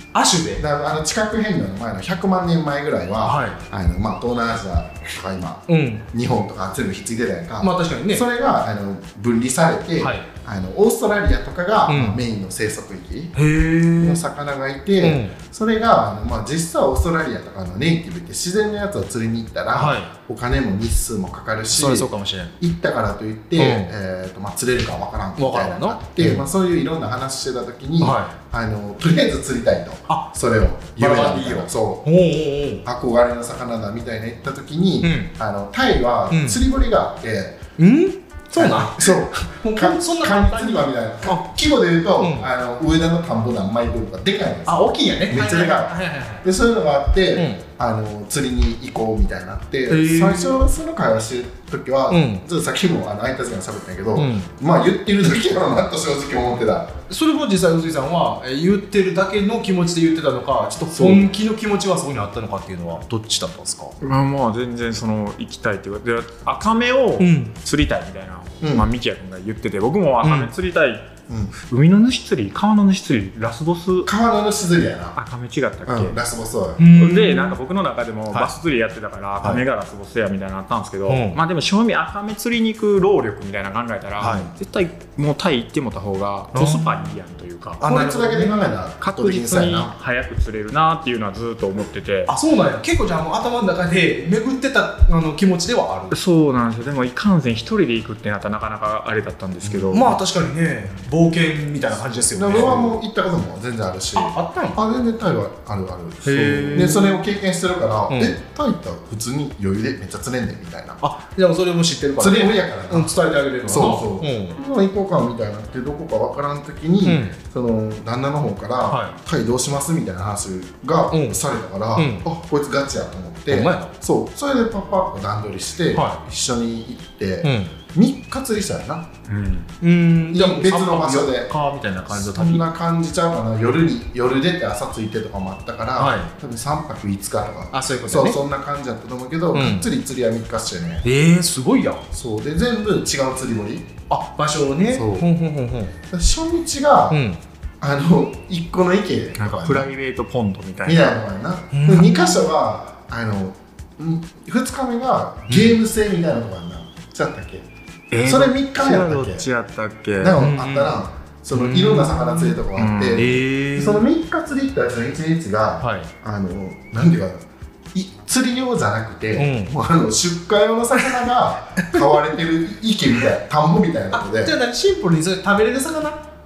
アシュでだからあの地殻変動の前の100万年前ぐらいは、はいあのまあ、東南アジアとか今うん日本とか全部ひっついてたやんか、まあ確かにねそれがあの分離されて、はいへあのオーストラリアとかが、うんメインの生息域えの魚がいて、それが、あのまあ、実はオーストラリアとかのネイティブって自然のやつを釣りに行ったら、はお金も日数もかかるいしそれそうかもしれない行ったからといって、うんえーとまあ、釣れるかわからんみたいなのがあって、わからんなまあ、そういういろんな話してた時に、はあのとりあえず釣りたいとあそれを夢だバラバラみたでいいいよなそおおおう憧れの魚だみたいな言った時に、うんあのタイはうん釣り堀があって、うんそうなんあのそうもうかそんな管理釣り場みたいなあ規模で言うと、うんあの上田の田んぼ何枚分とかでかいんですよあ大きいんやねめっちゃはでかいいはいはいでそういうのがあって、うんあの釣りに行こうみたいになって、ー最初その会話してる時は、うんちょっとさっきもあの相手たちが喋ったんやけど、うんまあ言ってるだけやろうなと正直思ってたそれも実際宇津井さんはえー言ってるだけの気持ちで言ってたのかちょっと本気の気持ちがそこにあったのかっていうのはどっちだったんですかまあまあ全然その行きたいっていうかで赤目をん釣りたいみたいな、うんまあ、ミキヤ君が言ってて僕も赤目釣りたい、うん海の主釣り川の主釣りラスボス川の主釣りやな、赤目違ったっけ、うん、ラスボスはでなんか僕の中でもいバス釣りやってたから赤目がラスボスやみたいなのあったんですけど、うんまあでも正味赤目釣りに行く労力みたいなの考えたら、はい絶対もうタイ行ってもた方がコスパいいやんというかあこいつだけで考えたら確実にな早く釣れるなっていうのはずっと思っててあそうなんや結構じゃあもう頭の中で巡ってたあの気持ちではあるそうなんですよでもいかんせん一人で行くってなったらなかなかあれだったんですけど、まあ確かにね冒険みたいな感じですよね俺はもう行ったことも全然あるしあああったの全然タイはあるあるそうーでそれを経験してるから、うんえタイ行ったら普通に余裕でめっちゃ釣れんねんみたいなあじゃあそれも知ってるから釣れるやからな、うん伝えてあげれるわなそうそうんうまあ行こうかみたいになってどこかわからん時に、うんその旦那の方から、はタイどうしますみたいな話がうんされたから、うんあこいつガチやと思って、ほんまやなそうそれでパッパッと段取りして、は一緒に行って、うん3日釣りしたよなうんうんじゃあもう別の場所で散歩かみたいな感じのそ旅んな感じちゃうかな夜に夜出て朝着いてとかもあったから、はい多分3泊5日とかあそういうことそうねそんな感じだったと思うけど、うんがっつり釣りは3日してねえー、すごいやんそうで全部違う釣り堀あ場所をねそうほんほんほんほん初日が、うんあの1個の池なんかプライベートポンドみたいみなたいなのやな、うん2箇所はあのん2日目がゲーム性みたいなとこやな、ちゃったっけ、えーそれ3日目やったどっっちけやったっけなんうんかあったらそのいろんな魚釣りとかがあって、うんえその3日釣り行ったうちの1日が、はいあのなんていうかない釣り用じゃなくて、うんもうあの出荷用の魚が買われてる池みたいな田んぼみたいなとあこじゃであ何シンプルにそれ食べれる魚